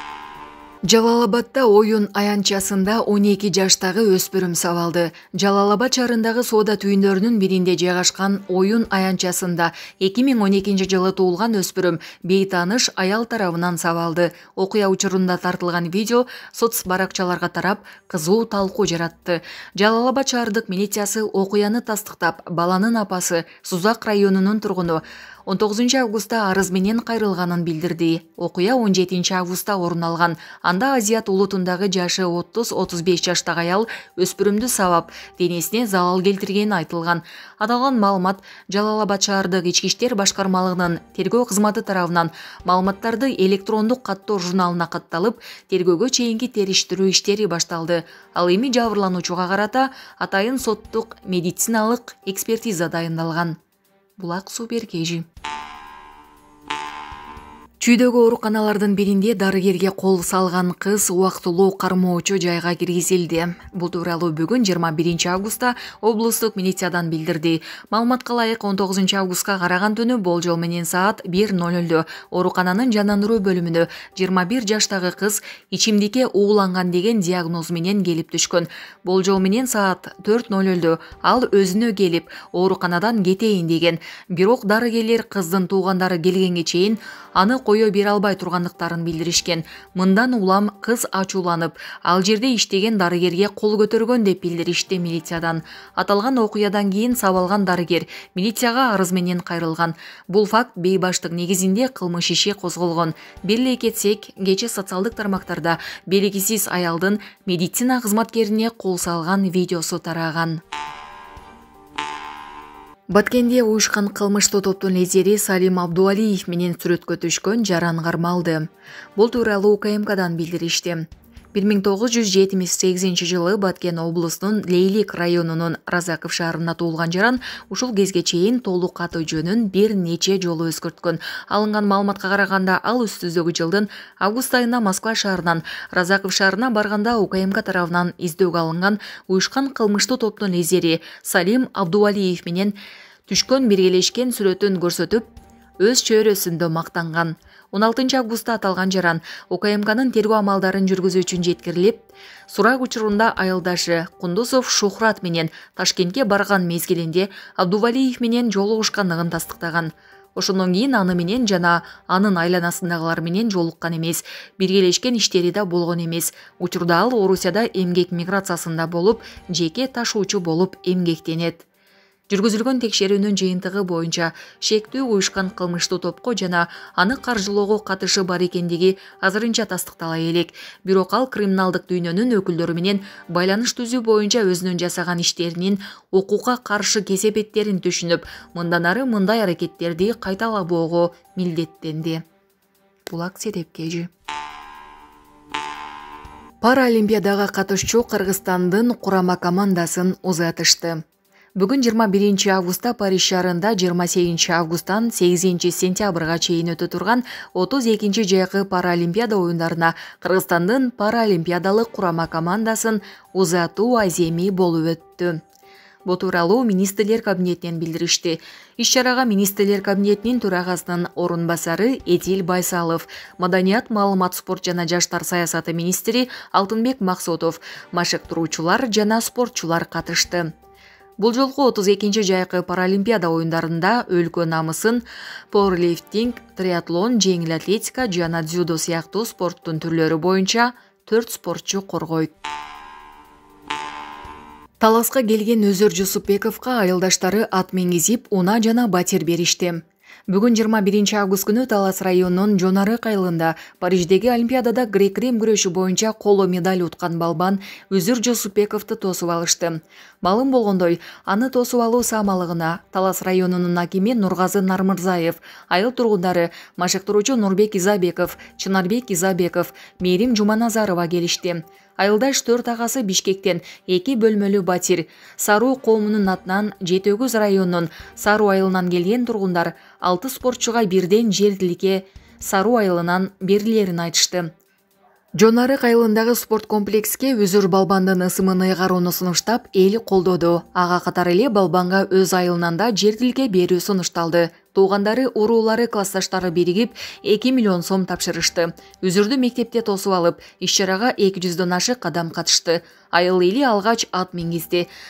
жалал абадда оюн аянтчасында он эки жаштагы өспүрүм сабалды. Жалал абад шаарындагы соода түйүндөрүнүн биринде жайгашкан оюн аянтчасында эки миң он экинчи жылы туулган өспүрүм бейтааныш аял тарабынан сабалды. Окуя учурунда тартылган видео соц баракчаларга тарап кызуу талкуу жаратты. Жалал абад шаардык милициясы окуяны тастыктап баланын апасы сузак районунун тургуну он тогузунчу августта арыз менен кайрылганын билдирди. Окуя он жетинчи августта орун алган. Анда азият улутундагы жашы отуз отуз беш жаштагы аял өспүрүмдү сабап денесине залал келтиргени айтылган. Аталган маалымат жалал абад шаардык ички иштер башкармалыгынын тергөө кызматы тарабынан маалыматтарды электрондук каттоо журналына катталып тергөөгө чейинки териштирүү иштери башталды. Ал эми жабырлануучуга карата атайын соттук медициналык экспертиза дайындалган бұлақ су бергежі чүйдөгү ооруканалардын биринде дарыгерге кол салган кыз убактылуу кармоочу жайга киргизилди. Бул тууралуу бүгүн жыйырма биринчи августта облустук милициядан билдирди. Маалыматка ылайык он тогузунчу августка караган түнү болжол менен саат бир ноль нөлдө оорукананын жандандыруу бөлүмүнө жыйырма бир жаштагы кыз ичимдикке ууланган деген диагноз менен келип түшкөн. Болжол менен саат төрт ноль нөлдө ал өзүнө келип ооруканадан кетейин деген. Бирок дарыгерлер кыздын туугандары келгенге чейин аны кое бере албай тургандыктарын билдиришкен мындан улам кыз ачууланып ал жерде иштеген дарыгерге кол көтөргөн деп билдиришти милициядан. Аталган окуядан кийин сабалган дарыгер милицияга арыз менен кайрылган бул факт бейбаштык негизинде кылмыш иши козголгон бериле кетсек кечээ социалдык тармактарда белгисиз аялдын медицина кызматкерине кол салган видеосу тараган баткенде уюшкан кылмыштуу топтун лидери салим абдуалиев менен сүрөткө түшкөн жаран кармалды бул тууралуу укмкдан билдиришти бир миң тогуз жүз жетимиш сегизинчи жылы баткен облусунун лейлик районунун разаков шаарында туулган жаран ушул кезге чейин толук аты жөнүн бир нече жолу өзгөрткөн. Алынган маалыматка караганда ал үстүбүздөгү жылдын август айында москва шаарынан разаков шаарына барганда укмк тарабынан издөөгө алынган уюшкан кылмыштуу топтун лидери салим абдувалиев менен түшкөн биргелешкен сүрөтүн көрсөтүп өз чөйрөсүндө мактанган он алтынчы августта аталган жаран укмкнын тергөө амалдарын жүргүзүү үчүн жеткирилип сурак учурунда айылдашы кундусов шухрат менен ташкентке барган мезгилинде абдувалиев менен жолугушкандыгын тастыктаган. Ошондон кийин аны менен жана анын айланасындагылар менен жолуккан эмес биргелешкен иштери да болгон эмес. Учурда ал орусияда эмгек миграциясында болуп жеке ташуучу болуп эмгектенет жүргүзүлгөн текшерүүнүн жыйынтыгы боюнча шектүү уюшкан кылмыштуу топко жана аны каржылоого катышы бар экендиги азырынча тастыктала элек. Бирок ал криминалдык дүйнөнүн өкүлдөрү менен байланыш түзүү боюнча өзүнүн жасаган иштеринин укукка каршы кесепеттерин түшүнүп мындан ары мындай аракеттерди кайталабоого милдеттенди. Булак седепкежи паралимпиадага катышчу кыргызстандын курама командасын узатышты бүгүн жыйырма биринчи августта париж шаарында жыйырма сегизинчи августтан сегизинчи сентябрга чейин өтө турган отуз экинчи жайкы паралимпиада оюндарына кыргызстандын паралимпиадалык курама командасын узатуу аземи болуп өттү бул тууралуу министрлер кабинетинен билдиришти иш чарага министрлер кабинетинин төрагасынын орун басары эдил байсалов маданият маалымат спорт жана жаштар саясаты министри алтынбек максутов машыктыруучулар жана спортчулар катышты бул жолку отуз экинчи жайкы паралимпиада оюндарында өлкө намысын поверлифтинг триатлон жеңил атлетика жана дзюдо сыяктуу спорттун түрлөрү боюнча төрт спортчу коргойт. Таласка келген өзөр жусупбековго айылдаштары ат мингизип унаа жана батир беришти бүгүн жыйырма биринчи август күнү талас районунун жон арык айылында париждеги олимпиадада грек рим күрөшү боюнча коло медаль уткан балбан өзүр жусупбековду тосуп алышты. Маалым болгондой аны тосуп алуу саамалыгына талас районунун акими нургазы нармырзаев айыл тургундары машыктыруучу нурбек изабеков чынарбек изабеков мээрим жуманазарова келишти айылдаш төрт агасы бишкектен эки бөлмөлүү батир. Саруу коомунун атынан жети өгүз районунун саруу айылынан келген тургундар алты спортчуга бирден жер тилке саруу айылынан берилерин айтышты. Жон арык айылындагы спорт комплекске өзүр балбандын ысымын ыйгарууну сунуштап эл колдоду. Ага катар эле балбанга өз айылынан да жер тилке берүү сунушталды туугандары уруулары классташтары биригип эки миллион сом тапшырышты. Үзүрдү мектепте тосуп алып иш чарага эки жүздөн ашык адам катышты. Айыл эли алгач ат мингизди.